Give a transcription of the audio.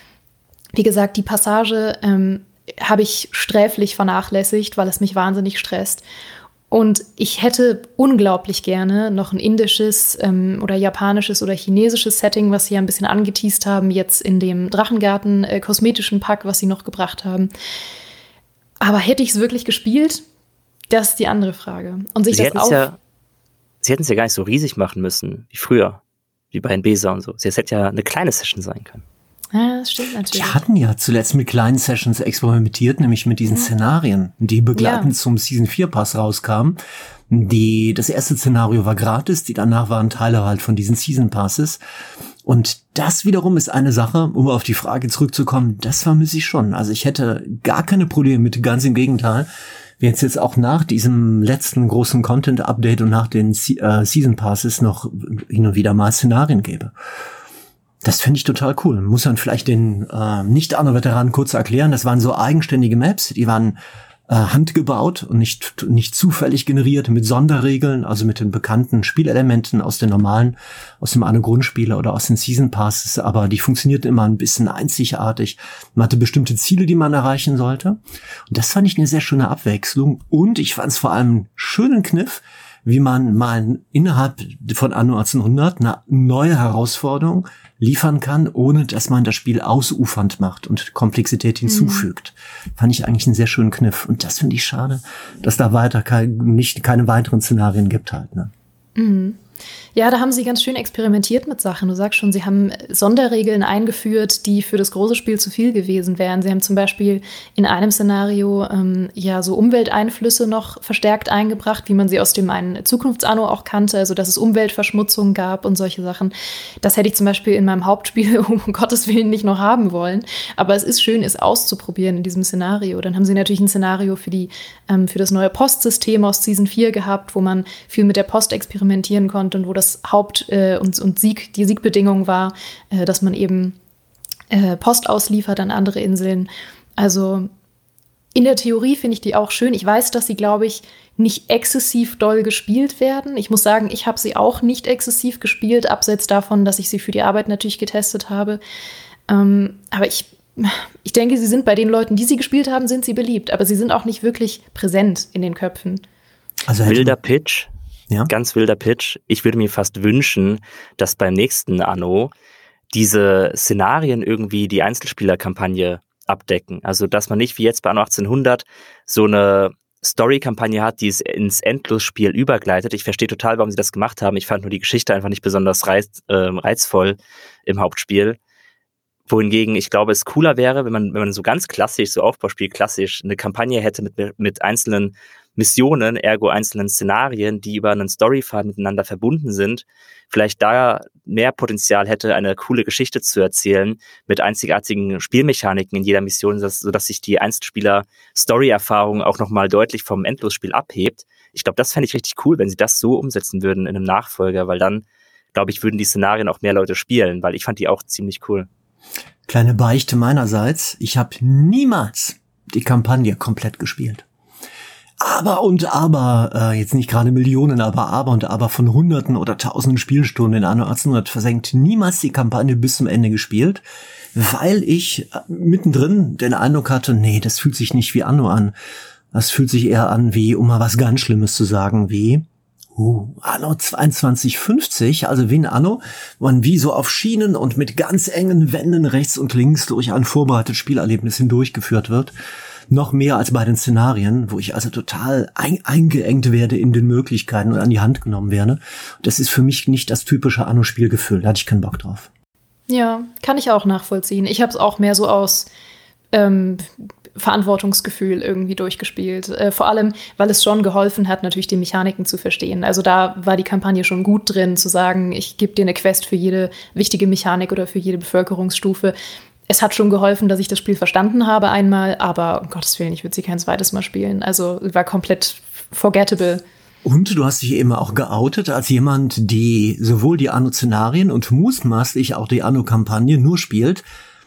Wie gesagt, die Passage ähm, habe ich sträflich vernachlässigt, weil es mich wahnsinnig stresst. Und ich hätte unglaublich gerne noch ein indisches ähm, oder japanisches oder chinesisches Setting, was sie ja ein bisschen angeteased haben, jetzt in dem Drachengarten äh, kosmetischen Pack, was sie noch gebracht haben. Aber hätte ich es wirklich gespielt? Das ist die andere Frage. Und sich sie das auch. Ja, sie hätten es ja gar nicht so riesig machen müssen, wie früher, wie bei Besa und so. Es hätte ja eine kleine Session sein können. Ja, das stimmt natürlich. Die hatten ja zuletzt mit kleinen Sessions experimentiert, nämlich mit diesen mhm. Szenarien, die begleitend ja. zum Season 4 Pass rauskamen. Die, das erste Szenario war gratis, die danach waren Teile halt von diesen Season Passes. Und das wiederum ist eine Sache, um auf die Frage zurückzukommen, das vermisse ich schon. Also ich hätte gar keine Probleme mit, ganz im Gegenteil. Wenn es jetzt auch nach diesem letzten großen Content-Update und nach den äh, Season Passes noch hin und wieder mal Szenarien gäbe. Das finde ich total cool. Muss man vielleicht den äh, Nicht-Anno-Veteranen kurz erklären. Das waren so eigenständige Maps, die waren äh, handgebaut und nicht, nicht zufällig generiert mit Sonderregeln, also mit den bekannten Spielelementen aus den normalen, aus dem Anno-Grundspiele oder aus den Season Passes, aber die funktionierten immer ein bisschen einzigartig. Man hatte bestimmte Ziele, die man erreichen sollte. Und das fand ich eine sehr schöne Abwechslung. Und ich fand es vor allem einen schönen Kniff, wie man mal innerhalb von Anno 1800 eine neue Herausforderung liefern kann, ohne dass man das Spiel ausufernd macht und Komplexität hinzufügt. Mhm. Fand ich eigentlich einen sehr schönen Kniff. Und das finde ich schade, dass da weiter kein, nicht, keine weiteren Szenarien gibt halt. Ne? Mhm. Ja, da haben sie ganz schön experimentiert mit Sachen. Du sagst schon, sie haben Sonderregeln eingeführt, die für das große Spiel zu viel gewesen wären. Sie haben zum Beispiel in einem Szenario ähm, ja so Umwelteinflüsse noch verstärkt eingebracht, wie man sie aus dem einen Zukunftsanno auch kannte, also dass es Umweltverschmutzung gab und solche Sachen. Das hätte ich zum Beispiel in meinem Hauptspiel um Gottes Willen nicht noch haben wollen. Aber es ist schön, es auszuprobieren in diesem Szenario. Dann haben sie natürlich ein Szenario für, die, ähm, für das neue Postsystem aus Season 4 gehabt, wo man viel mit der Post experimentieren konnte und wo das das Haupt- äh, und, und Sieg, die Siegbedingung war, äh, dass man eben äh, Post ausliefert an andere Inseln. Also in der Theorie finde ich die auch schön. Ich weiß, dass sie, glaube ich, nicht exzessiv doll gespielt werden. Ich muss sagen, ich habe sie auch nicht exzessiv gespielt, abseits davon, dass ich sie für die Arbeit natürlich getestet habe. Ähm, aber ich, ich denke, sie sind bei den Leuten, die sie gespielt haben, sind sie beliebt. Aber sie sind auch nicht wirklich präsent in den Köpfen. Also Wilder Pitch ja. Ganz wilder Pitch. Ich würde mir fast wünschen, dass beim nächsten Anno diese Szenarien irgendwie die Einzelspielerkampagne abdecken. Also, dass man nicht wie jetzt bei Anno 1800 so eine Story-Kampagne hat, die es ins Endlosspiel übergleitet. Ich verstehe total, warum sie das gemacht haben. Ich fand nur die Geschichte einfach nicht besonders reiz, äh, reizvoll im Hauptspiel. Wohingegen ich glaube, es cooler wäre, wenn man, wenn man so ganz klassisch, so Aufbauspiel klassisch, eine Kampagne hätte mit, mit einzelnen Missionen, ergo einzelnen Szenarien, die über einen Storyfaden miteinander verbunden sind, vielleicht da mehr Potenzial hätte, eine coole Geschichte zu erzählen mit einzigartigen Spielmechaniken in jeder Mission, sodass sich die Einzelspieler-Story-Erfahrung auch nochmal deutlich vom Endlosspiel abhebt. Ich glaube, das fände ich richtig cool, wenn sie das so umsetzen würden in einem Nachfolger, weil dann, glaube ich, würden die Szenarien auch mehr Leute spielen, weil ich fand die auch ziemlich cool. Kleine Beichte meinerseits, ich habe niemals die Kampagne komplett gespielt aber und aber, äh, jetzt nicht gerade Millionen, aber aber und aber von Hunderten oder Tausenden Spielstunden in Anno 1800 versenkt, niemals die Kampagne bis zum Ende gespielt, weil ich äh, mittendrin den Eindruck hatte, nee, das fühlt sich nicht wie Anno an. Das fühlt sich eher an wie, um mal was ganz Schlimmes zu sagen, wie Uh, Anno 2250, also wie ein Anno, man wie so auf Schienen und mit ganz engen Wänden rechts und links durch ein vorbereitetes Spielerlebnis hindurchgeführt wird noch mehr als bei den Szenarien, wo ich also total ein, eingeengt werde in den Möglichkeiten und an die Hand genommen werde. Das ist für mich nicht das typische Anno-Spielgefühl. Da hatte ich keinen Bock drauf. Ja, kann ich auch nachvollziehen. Ich habe es auch mehr so aus ähm, Verantwortungsgefühl irgendwie durchgespielt. Äh, vor allem, weil es schon geholfen hat, natürlich die Mechaniken zu verstehen. Also da war die Kampagne schon gut drin, zu sagen, ich gebe dir eine Quest für jede wichtige Mechanik oder für jede Bevölkerungsstufe es hat schon geholfen, dass ich das Spiel verstanden habe einmal, aber um Gottes Willen, ich würde sie kein zweites Mal spielen. Also war komplett forgettable. Und du hast dich eben auch geoutet als jemand, die sowohl die Anno-Szenarien und mutmaßlich auch die Anno-Kampagne nur spielt,